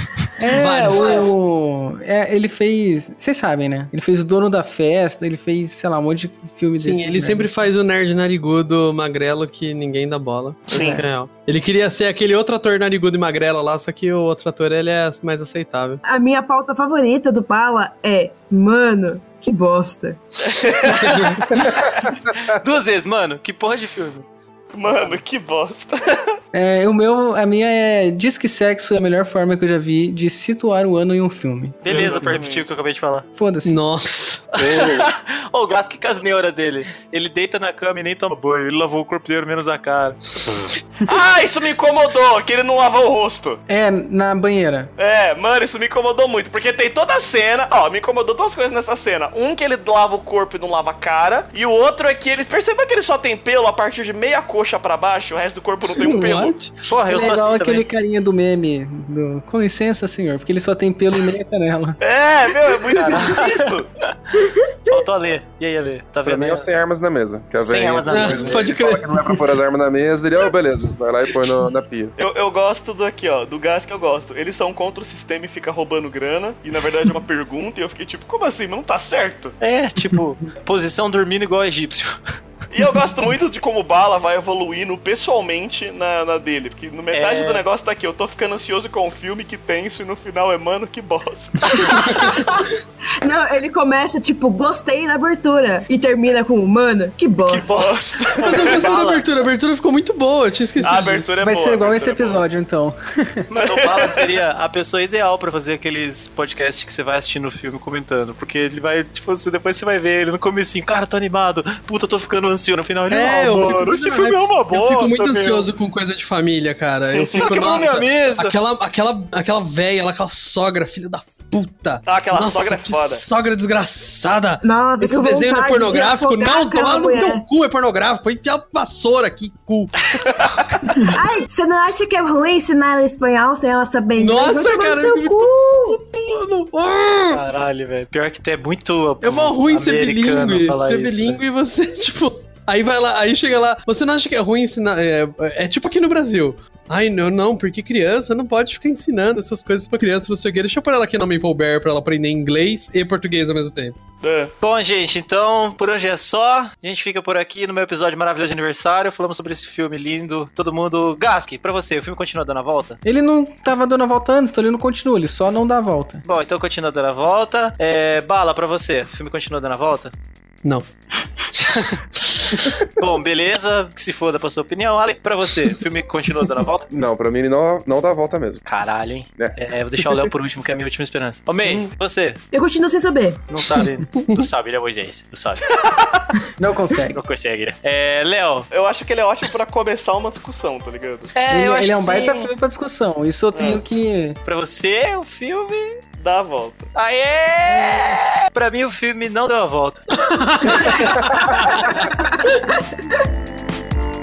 É, Vários. o, é, ele fez. Vocês sabem, né? Ele fez o dono da festa, ele fez, sei lá, um monte de filme Sim, desses, ele né? sempre faz o nerd narigudo magrelo que ninguém dá bola. Sim. É, ó. Ele queria ser aquele outro ator narigudo e magrelo lá, só que o outro ator ele é mais aceitável. A minha pauta favorita do Pala é, mano, que bosta. Duas vezes, mano. Que porra de filme. Mano, que bosta. É, o meu, a minha é Diz que sexo é a melhor forma que eu já vi de situar o ano em um filme. Beleza, Exatamente. pra repetir o que eu acabei de falar. Foda-se. Nossa. Ô, o Gask com as neuras dele. Ele deita na cama e nem toma banho. Ele lavou o corpo inteiro, menos a cara. Ah, isso me incomodou, que ele não lavou o rosto. É, na banheira. É, mano, isso me incomodou muito, porque tem toda a cena, ó, me incomodou duas coisas nessa cena. Um que ele lava o corpo e não lava a cara, e o outro é que ele, perceba que ele só tem pelo a partir de meia coxa pra baixo, o resto do corpo não tem um pelo. What? Porra, É eu sou igual assim aquele também. carinha do meme. do, Com licença, senhor, porque ele só tem pelo e meia canela. É, meu, é muito esquisito. Faltou a Lê. E aí, Lê? Tá Pra vendo? mim é o sem armas na mesa. Que a Sem velhinha armas na fala mesa. Ah, pode que crer. Não é pra pôr as armas na mesa, ele, ó, beleza, vai lá e põe no- na pia. Eu, eu gosto do aqui, ó, do gás que eu gosto. Eles são contra o sistema e fica roubando grana, e na verdade é uma pergunta, e eu fiquei tipo, como assim, mas não tá certo? É, tipo, posição dormindo igual egípcio. E eu gosto muito de como o Bala vai evoluindo pessoalmente na, na dele. Porque no metade É. do negócio tá aqui, eu tô ficando ansioso com o filme, que tenso, e no final é, mano, que bosta. Não, ele começa, tipo, gostei da abertura. E termina com, mano, que que bosta. bosta. Mas eu gostei da Bala. abertura. A abertura ficou muito boa. Eu tinha esquecido. A abertura é Vai boa. ser igual a esse abertura é boa. episódio, então. Mano, o Bala seria a pessoa ideal pra fazer aqueles podcasts que você vai assistindo o filme comentando. Porque ele vai, tipo, você, depois você vai ver ele no comecinho, cara, tô animado, puta, tô ficando ansioso. No final ele, É, é, eu fico mano, muito esse na filme é uma Eu bosta, fico muito meu. ansioso com coisa de família, cara. Eu fico, Quebrou minha nossa, mesa. aquela, aquela, aquela véia, lá, aquela sogra, filha da puta. Ah, aquela Nossa, sogra é que foda. sogra desgraçada. Nossa, Esse que desenho vontade não é de pornográfico? afogar Não, aquela toma no teu mulher. cu, é pornográfico. Põe enfiar vassoura aqui, cu. Ai, você não acha que é ruim ensinar ela espanhol sem ela saber inglês? Vai Nossa, tomar no cara, é seu eu cu. fico muito puto, mano. Ah! Caralho, velho. Pior que é muito. É mó ruim ser americano bilíngue. falar Ser isso, né? bilíngue e você, tipo. Aí vai lá, aí chega lá. Você não acha que é ruim ensinar. É, é tipo aqui no Brasil. Ai, não, não, porque criança não pode ficar ensinando essas coisas pra criança, não sei o quê. Deixa eu pôr ela aqui na Maple Bear pra ela aprender inglês e português ao mesmo tempo. É. Bom, gente, então por hoje é só. A gente fica por aqui no meu episódio maravilhoso de aniversário. Falamos sobre esse filme lindo. Todo mundo. Gask, pra você, o filme continua dando a volta? Ele não tava dando a volta antes, então ele não continua, ele só não dá a volta. Bom, então continua dando a volta. É, Bala, pra você, o filme continua dando a volta? Não. Bom, beleza. Que se foda pra sua opinião. Ale, pra você, o filme continua dando a volta? Não, pra mim ele não, não dá a volta mesmo. Caralho, hein? É, vou deixar o Léo por último, que é a minha última esperança. Ô, May, você, Eu continuo sem saber. não sabe. Tu sabe, ele é Moisés. Tu sabe. Não consegue. Não consegue, né? É, Léo. Eu acho que ele é ótimo pra começar uma discussão, tá ligado? É, ele, eu acho ele é um que baita sim. É. filme pra discussão. Isso eu tenho que. Pra você, o filme. Dá a volta. Aê! Pra mim, o filme não deu a volta.